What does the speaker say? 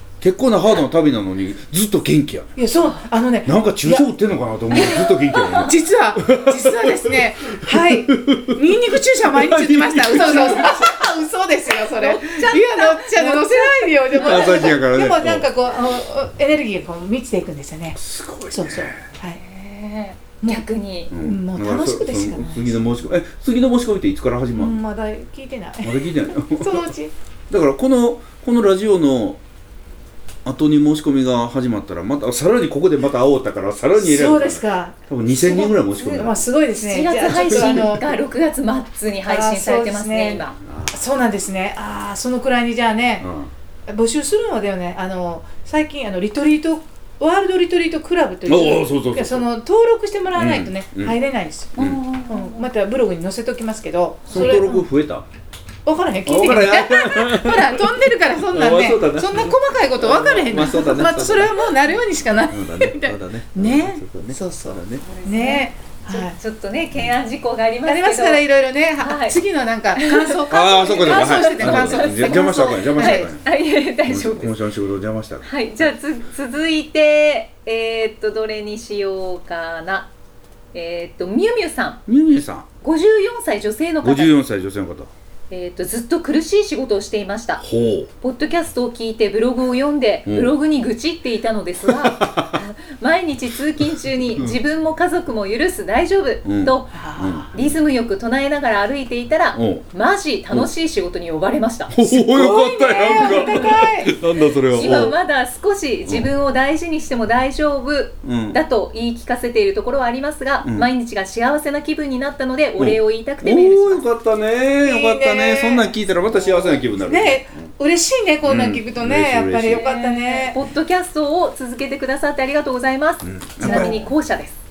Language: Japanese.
結構なハードの旅なのにずっと元気やねいやそうあのねなんか注射打ってんのかなと思うずっと元気やね実は実はですねはいニンニク注射毎日打ってました嘘嘘嘘嘘ですよそれいや乗っちゃ乗せないでよでも関西人やからねでもなんかこうあのエネルギーがこう満ちていくんですよねすごいねそうそうはいねえ逆にんもうだから楽しくそてしかないその次の申し込みえ次の申し込みっていつから始うまるの、んまだ聞いてないまだ聞いてないそのうちだからこのこのラジオの後に申し込みが始まったらまたさらにここでまた会おうだからさらに偉いそうですか多分2000人ぐらい申し込んだまあすごいですね7月配じゃあ信ちょがっとあの6月末に配信されてますねあ今そうなんですねああそのくらいにじゃあねうん募集するのでよねあの最近あのリトリートワールドリトリートクラブというおーそうそうそういやその登録してもらわないとね、うんうん入れないんですよ、うんうんまたブログに載せておきますけどその登録増えた分からへん聞い分てへんからや ほら飛んでるからそんなん あねそうだなそんな細かいこと分からへんねんまあそうだなまあそれはもうなるようにしかないそうだね そうだねねそうだねそうそうだねねちょはいちょっとね懸案事項がありますあけりどますからいろいろね、ははい次のなんか感想あ感あ想そこで感想しててはい感想してて邪魔したらあかん邪魔したらあかんはいあいえいえ大丈夫こでのす人の仕事を邪魔したらはいじゃあつ続いてえーっとどれにしようかなえーっとみゆみゆさんみゆみゆさん54歳女性の方54歳女性の方えーっとずっと苦しい仕事をしていましたほうポッドキャストを聞いてブログを読んでうんブログに愚痴っていたのです が毎日通勤中にうん自分も家族も許す大丈夫、うんとあリズムよく唱えながら歩いていたらうんマジ楽しい仕事に呼ばれましたほうよかったやーあんったかかいなんだそれは今まだ少し自分を大事にしても大丈夫うんだと言い聞かせているところはありますが、うん毎日が幸せな気分になったのでんお礼を言いたくてメールしおおまよす、かったねいいねよかったねそんなん聞いたらまた幸せな気分になるね嬉しいねこんなん聞くとね、うんやっぱり嬉よしいかったねポッドキャストを続けてくださってありがとうございます、うんちなみに後者です